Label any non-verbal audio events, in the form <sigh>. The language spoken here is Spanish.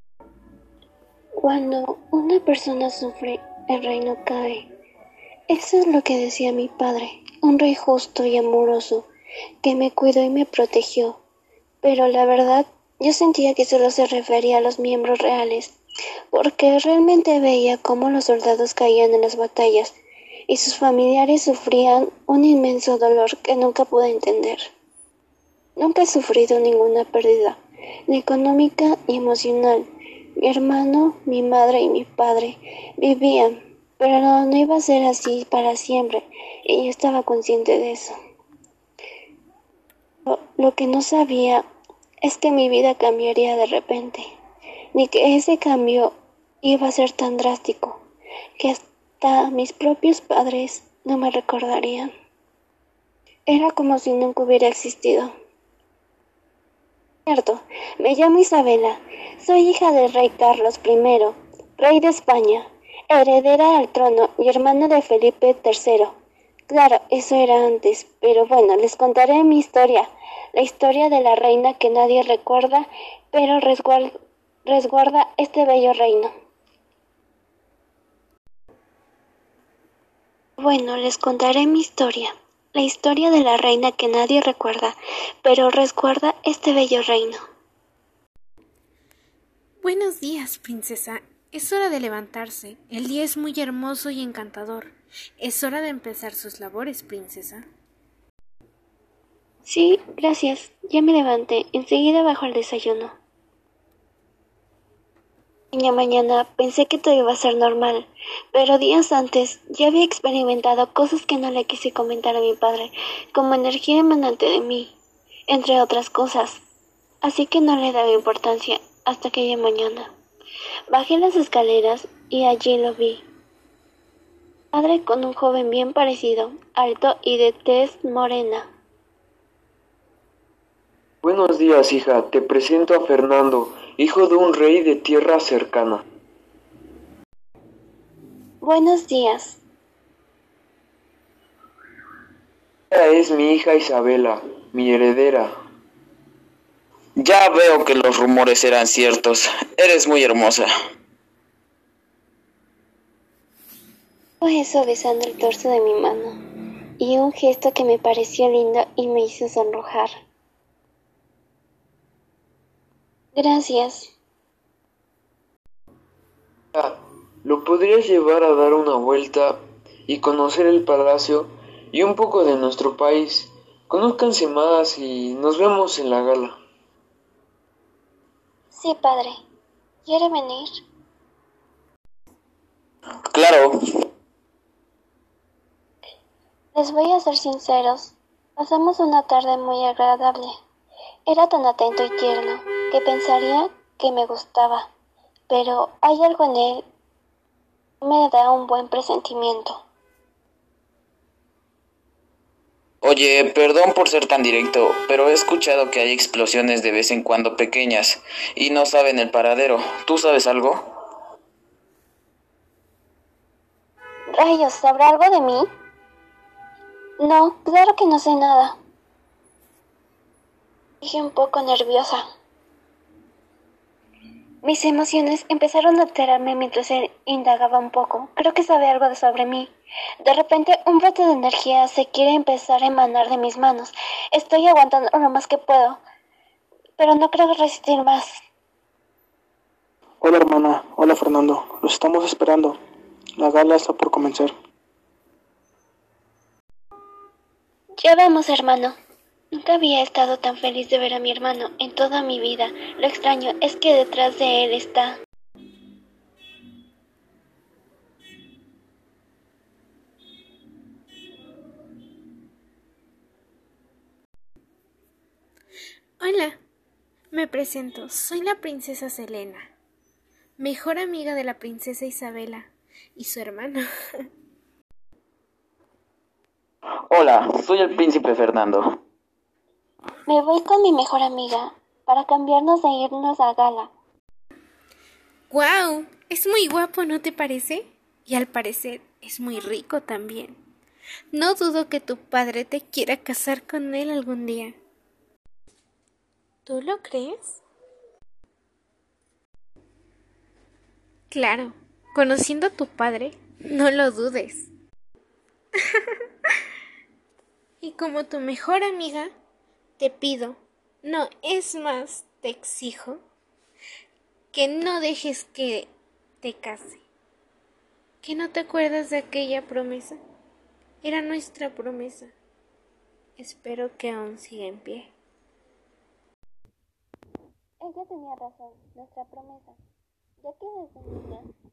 Cuando una persona sufre, el reino cae. Eso es lo que decía mi padre, un rey justo y amoroso, que me cuidó y me protegió. Pero la verdad, yo sentía que solo se refería a los miembros reales, porque realmente veía cómo los soldados caían en las batallas y sus familiares sufrían un inmenso dolor que nunca pude entender. Nunca he sufrido ninguna pérdida, ni económica ni emocional. Mi hermano, mi madre y mi padre vivían, pero no, iba a ser así para siempre, y yo estaba consciente de eso. lo que no sabía es que mi vida cambiaría de repente, ni que ese cambio iba a ser tan drástico, que hasta mis propios padres no me recordarían. Era como si nunca hubiera existido. Cierto, me llamo Isabela. Soy hija del rey Carlos I, rey de España, heredera al trono y hermana de Felipe III. Claro, eso era antes, pero bueno, les contaré mi historia, la historia de la reina que nadie recuerda, pero resguarda este bello reino. Bueno, les contaré mi historia la historia de la reina que nadie recuerda, pero resguarda este bello reino. Buenos días, princesa. Es hora de levantarse. El día es muy hermoso y encantador. Es hora de empezar sus labores, princesa. Sí, gracias. Ya me levanté. Enseguida bajo el desayuno. Mañana pensé que todo iba a ser normal, pero días antes ya había experimentado cosas que no le quise comentar a mi padre, como energía emanante de mí, entre otras cosas. Así que no le daba importancia hasta aquella mañana. Bajé las escaleras y allí lo vi. Padre con un joven bien parecido, alto y de tez morena. Buenos días, hija. Te presento a Fernando, hijo de un rey de tierra cercana. Buenos días. Ella es mi hija Isabela, mi heredera. Ya veo que los rumores eran ciertos. Eres muy hermosa. Fue eso besando el torso de mi mano y un gesto que me pareció lindo y me hizo sonrojar. Gracias. ¿Lo podrías llevar a dar una vuelta y conocer el palacio y un poco de nuestro país? Conózcanse más y nos vemos en la gala. Sí, padre. ¿Quiere venir? Claro. Les voy a ser sinceros. Pasamos una tarde muy agradable. Era tan atento y tierno que pensaría que me gustaba, pero hay algo en él que me da un buen presentimiento. Oye, perdón por ser tan directo, pero he escuchado que hay explosiones de vez en cuando pequeñas y no saben el paradero. ¿Tú sabes algo? Rayos, ¿sabrá algo de mí? No, claro que no sé nada. Dije un poco nerviosa. Mis emociones empezaron a alterarme mientras él indagaba un poco. Creo que sabe algo de sobre mí. De repente, un brote de energía se quiere empezar a emanar de mis manos. Estoy aguantando lo más que puedo, pero no creo resistir más. Hola hermana, hola Fernando, los estamos esperando. La gala está por comenzar. Ya vamos, hermano. Nunca había estado tan feliz de ver a mi hermano en toda mi vida. Lo extraño es que detrás de él está... Hola, me presento, soy la princesa Selena, mejor amiga de la princesa Isabela y su hermano. <laughs> Hola, soy el príncipe Fernando. Me voy con mi mejor amiga para cambiarnos de irnos a gala. ¡Guau! Es muy guapo, ¿no te parece? Y al parecer es muy rico también. No dudo que tu padre te quiera casar con él algún día. ¿Tú lo crees? Claro, conociendo a tu padre, no lo dudes. <laughs> y como tu mejor amiga, te pido, no, es más, te exijo, que no dejes que te case. ¿Que no te acuerdas de aquella promesa? Era nuestra promesa. Espero que aún siga en pie. Ella tenía razón, nuestra promesa, ya que desde niña